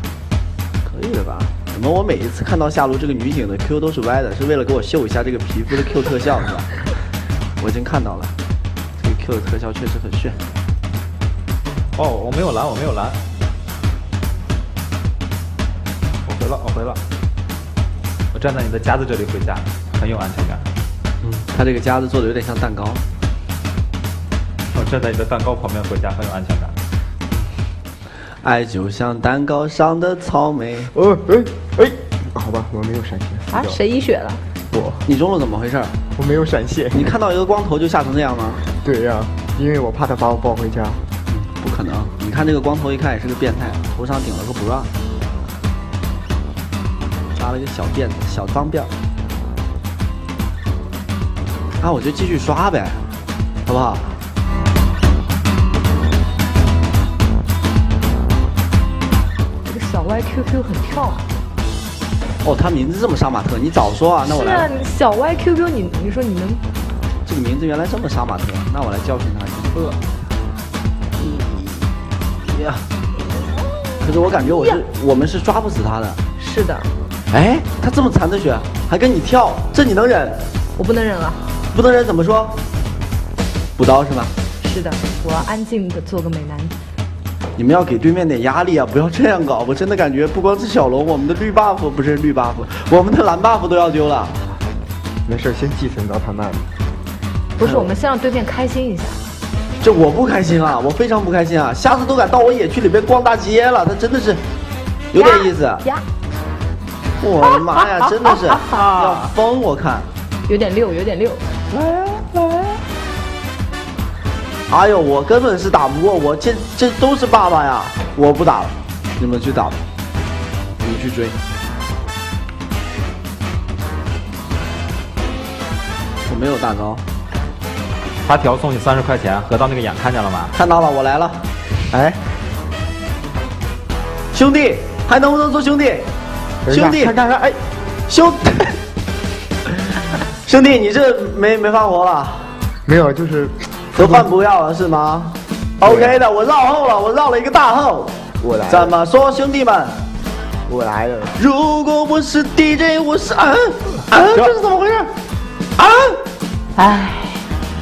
可以的吧？我每一次看到下路这个女警的 Q 都是歪的，是为了给我秀一下这个皮肤的 Q 特效是吧？我已经看到了，这个 Q 的特效确实很炫。哦，我没有蓝，我没有蓝。我回了，我回了。我站在你的夹子这里回家，很有安全感。嗯，他这个夹子做的有点像蛋糕。我站在你的蛋糕旁边回家，很有安全感。爱就像蛋糕上的草莓。哦，哎哎，好吧，我没有闪现，啊，谁一血了？我你中路怎么回事？我没有闪现。你看到一个光头就吓成这样吗？对呀、因为我怕他把我抱回家。不可能！你看这个光头一看也是个变态，头上顶了个 bra，，扎了个小辫子，小脏辫那。啊，我就继续刷呗，好不好？这个小歪 QQ 很跳。哦，他名字这么杀马特，你早说啊！那我是啊小歪 QQ，你你说你能这个名字原来这么杀马特，那我来教训他一下。呃，呀，可是我感觉我是我们是抓不死他的。是的，哎，他这么残的血还跟你跳，这你能忍？我不能忍了。不能忍怎么说？补刀是吧？是的，我要安静的做个美男子。你们要给对面点压力啊！不要这样搞，我真的感觉不光是小龙，我们的绿 buff 不是绿 buff，我们的蓝 buff 都要丢了。没事，先寄存到他那里。不是，我们先让对面开心一下。这我不开心啊，我非常不开心啊！瞎子都敢到我野区里边逛大街了，他真的是有点意思。呀，我的妈呀，真的是 要疯！我看，有点溜，有点溜。哎呦，我根本是打不过，我这这都是爸爸呀！我不打了，你们去打吧，你们去追。我没有大招，发条送你三十块钱，河道那个眼看见了吗？看到了，我来了。哎，兄弟，还能不能做兄弟？兄弟，看看看，哎，兄，兄弟，你这没没发活了，没有，就是盒饭不要了是吗？OK 的，我绕后了，我绕了一个大后。我来，怎么说，兄弟们？我来了。如果我是 DJ，我是啊啊，这是怎么回事？啊，唉，